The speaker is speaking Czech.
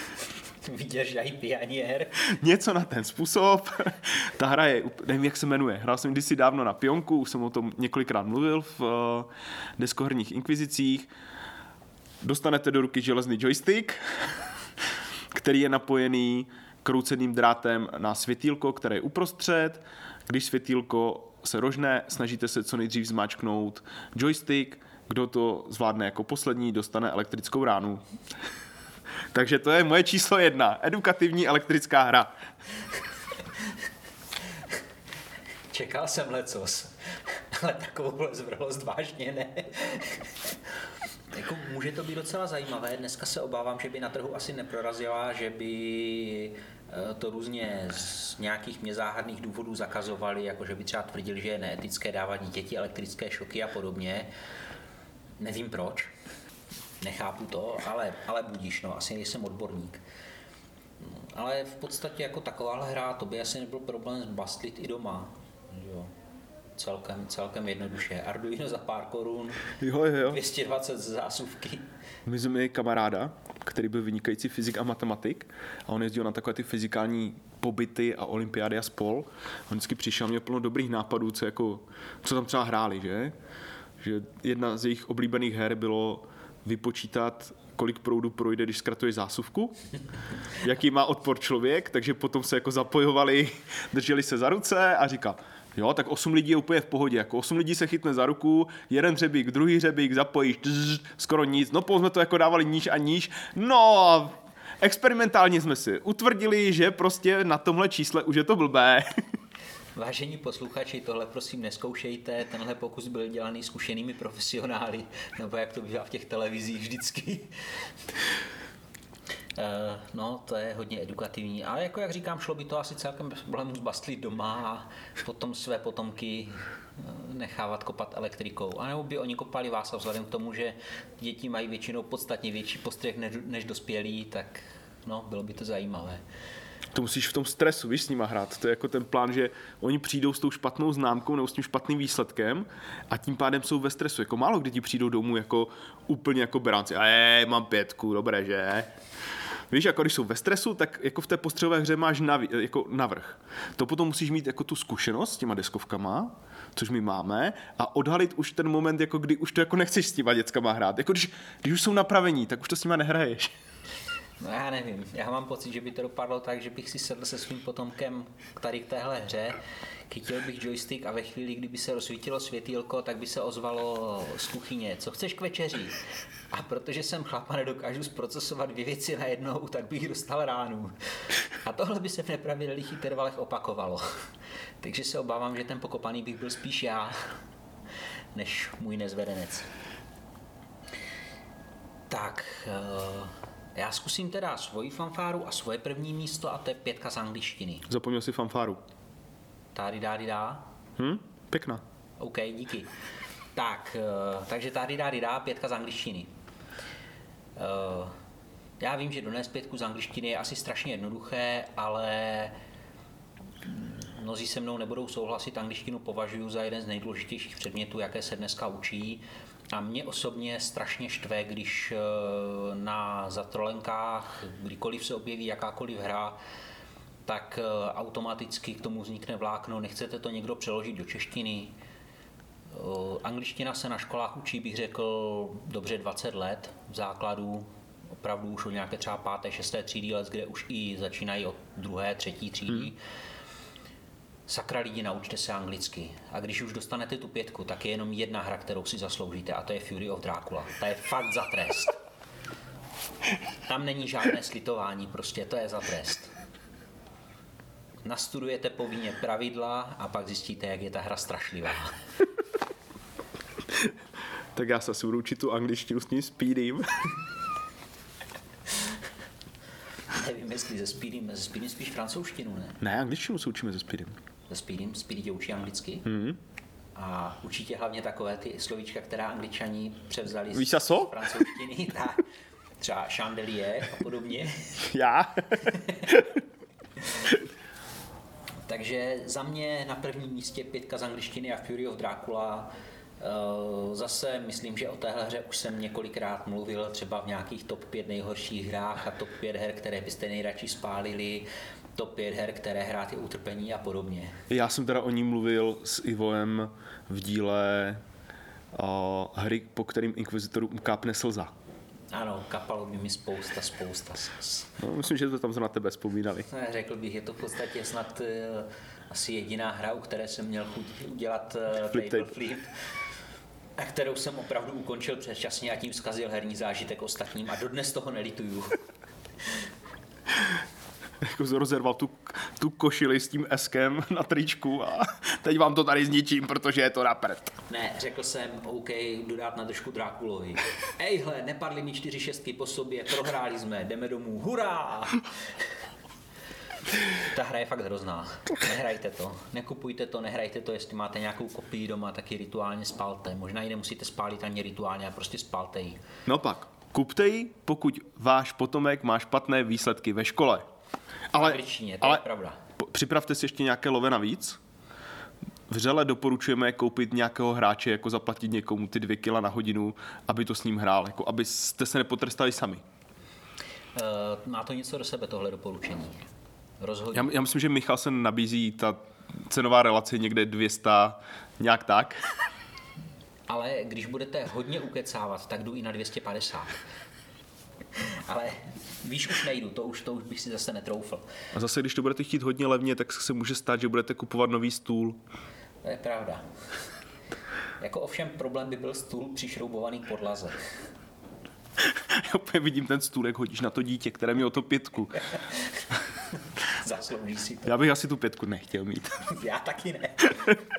Vyděržají pianier. něco na ten způsob. Ta hra je, nevím, jak se jmenuje. Hrál jsem kdysi dávno na Pionku, už jsem o tom několikrát mluvil v uh, deskoherních inkvizicích. Dostanete do ruky železný joystick, který je napojený krouceným drátem na světýlko, které je uprostřed. Když světýlko se rožne, snažíte se co nejdřív zmáčknout joystick. Kdo to zvládne jako poslední, dostane elektrickou ránu. Takže to je moje číslo jedna. Edukativní elektrická hra. Čekal jsem lecos, ale takovouhle zvrhlost vážně ne. jako může to být docela zajímavé. Dneska se obávám, že by na trhu asi neprorazila, že by eh, to různě z nějakých mě záhadných důvodů zakazovali, jako že by třeba tvrdili, že je neetické dávat dítěti elektrické šoky a podobně. Nevím proč, nechápu to, ale, ale budíš, no, asi nejsem odborník. Ale v podstatě jako takováhle hra, to by asi nebyl problém zbastlit i doma. Jo. Celkem, celkem jednoduše. Arduino za pár korun, Jo, jo, jo. 220 zásuvky. My jsme měli kamaráda, který byl vynikající fyzik a matematik a on jezdil na takové ty fyzikální pobyty a olympiády a spol. On vždycky přišel, měl plno dobrých nápadů, co, jako, co tam třeba hráli, že? Že jedna z jejich oblíbených her bylo vypočítat, kolik proudu projde, když zkratuješ zásuvku, jaký má odpor člověk, takže potom se jako zapojovali, drželi se za ruce a říkal, Jo, tak osm lidí je úplně v pohodě. Jako osm lidí se chytne za ruku, jeden hřebík, druhý hřebík, zapojíš, tz, skoro nic. No, potom jsme to jako dávali níž a níž. No, a experimentálně jsme si utvrdili, že prostě na tomhle čísle už je to blbé. Vážení posluchači, tohle prosím neskoušejte, tenhle pokus byl dělaný zkušenými profesionály, nebo jak to bývá v těch televizích vždycky. Eh, No, to je hodně edukativní. Ale jako jak říkám, šlo by to asi celkem bez problémů zbastlit doma a potom své potomky eh, nechávat kopat elektrikou. A nebo by oni kopali vás a vzhledem k tomu, že děti mají většinou podstatně větší postřeh než dospělí, tak no, bylo by to zajímavé. To musíš v tom stresu, víš, s nima hrát. To je jako ten plán, že oni přijdou s tou špatnou známkou nebo s tím špatným výsledkem a tím pádem jsou ve stresu. Jako málo kdy ti přijdou domů jako úplně jako beránci. A je, mám pětku, dobré, že? Víš, jako když jsou ve stresu, tak jako v té postřelové hře máš navi, jako navrh. To potom musíš mít jako tu zkušenost s těma deskovkama, což my máme, a odhalit už ten moment, jako kdy už to jako nechceš s těma dětskama hrát. Jako když, když už jsou napravení, tak už to s nima nehraješ. No já nevím, já mám pocit, že by to dopadlo tak, že bych si sedl se svým potomkem k tady k téhle hře, chytil bych joystick a ve chvíli, kdyby se rozsvítilo světýlko, tak by se ozvalo z kuchyně, co chceš k večeři? A protože jsem chlap nedokážu zprocesovat dvě věci najednou, tak bych dostal ránu. A tohle by se v nepravidelných intervalech opakovalo. Takže se obávám, že ten pokopaný bych byl spíš já, než můj nezvedenec. Tak, eh, já zkusím teda svoji fanfáru a svoje první místo a to je pětka z angličtiny. Zapomněl si fanfáru. Tady dády dá. Hm? Pěkná. OK, díky. Tak, eh, takže tady dády dá, pětka z angličtiny. Eh, Já vím, že donést pětku z angličtiny je asi strašně jednoduché, ale mnozí se mnou nebudou souhlasit, angličtinu považuji za jeden z nejdůležitějších předmětů, jaké se dneska učí. A mě osobně strašně štve, když eh, na zatrolenkách, kdykoliv se objeví jakákoliv hra, tak eh, automaticky k tomu vznikne vlákno, nechcete to někdo přeložit do češtiny. Eh, Angličtina se na školách učí, bych řekl, dobře 20 let v základu, opravdu už od nějaké třeba páté, šesté třídy let, kde už i začínají od druhé, třetí třídy. Hmm. Sakra lidi, naučte se anglicky. A když už dostanete tu pětku, tak je jenom jedna hra, kterou si zasloužíte a to je Fury of Dracula. Ta je fakt za trest. Tam není žádné slitování, prostě to je za trest. Nastudujete povinně pravidla a pak zjistíte, jak je ta hra strašlivá. Tak já se asi budu učit tu angličtinu s tím speedem. Nevím, jestli ze Speedem, ze Speedem spíš francouzštinu, ne? ne, angličtinu se učíme se speedem. Se Speedem, Speedy tě učí anglicky. Mm. A učí tě hlavně takové ty slovíčka, která angličani převzali Víš z a co? francouzštiny, tak třeba chandelier a podobně. Já? Takže za mě na prvním místě pětka z angličtiny a Fury of Dracula. Eh, Zase myslím, že o téhle hře už jsem několikrát mluvil, třeba v nějakých top 5 nejhorších hrách a top 5 her, které byste nejradši spálili, top 5 her, které hráte utrpení a podobně. Já jsem teda o ní mluvil s Ivoem v díle o, hry, po kterým Inquisitorům kápne slza. Ano, kapalo by mi spousta, spousta. No, myslím, že to tam na tebe vzpomínali. Ne, Řekl bych, je to v podstatě snad eh, asi jediná hra, u které jsem měl chuť udělat eh, Flip table tape. flip. A kterou jsem opravdu ukončil předčasně a tím zkazil herní zážitek ostatním a dodnes toho nelituju. Jako rozerval tu, tu košili s tím eskem na tričku a teď vám to tady zničím, protože je to na prd. Ne, řekl jsem, OK, jdu dát na držku Drákulovi. Ejhle, nepadly mi čtyři šestky po sobě, prohráli jsme, jdeme domů, hurá! Ta hra je fakt hrozná. Nehrajte to. Nekupujte to, nehrajte to, jestli máte nějakou kopii doma, tak ji rituálně spalte. Možná ji nemusíte spálit ani rituálně, a prostě spalte ji. No pak, kupte ji, pokud váš potomek má špatné výsledky ve škole. Ale, angličtině, to je pravda. připravte si ještě nějaké love navíc. Vřele doporučujeme koupit nějakého hráče, jako zaplatit někomu ty dvě kila na hodinu, aby to s ním hrál, jako abyste se nepotrestali sami. Eh, Má to něco do sebe, tohle doporučení? Rozhodně. Já, já myslím, že Michal se nabízí ta cenová relace někde 200, nějak tak. Ale když budete hodně ukecávat, tak jdu i na 250. Ale víš, už nejdu, to už, to už bych si zase netroufl. A zase, když to budete chtít hodně levně, tak se může stát, že budete kupovat nový stůl. To je pravda. Jako ovšem problém by byl stůl přišroubovaný k podlaze. Já úplně vidím ten stůl, jak hodíš na to dítě, které mělo to pětku. Zaslouží si to. Já bych asi tu pětku nechtěl mít. Já taky ne.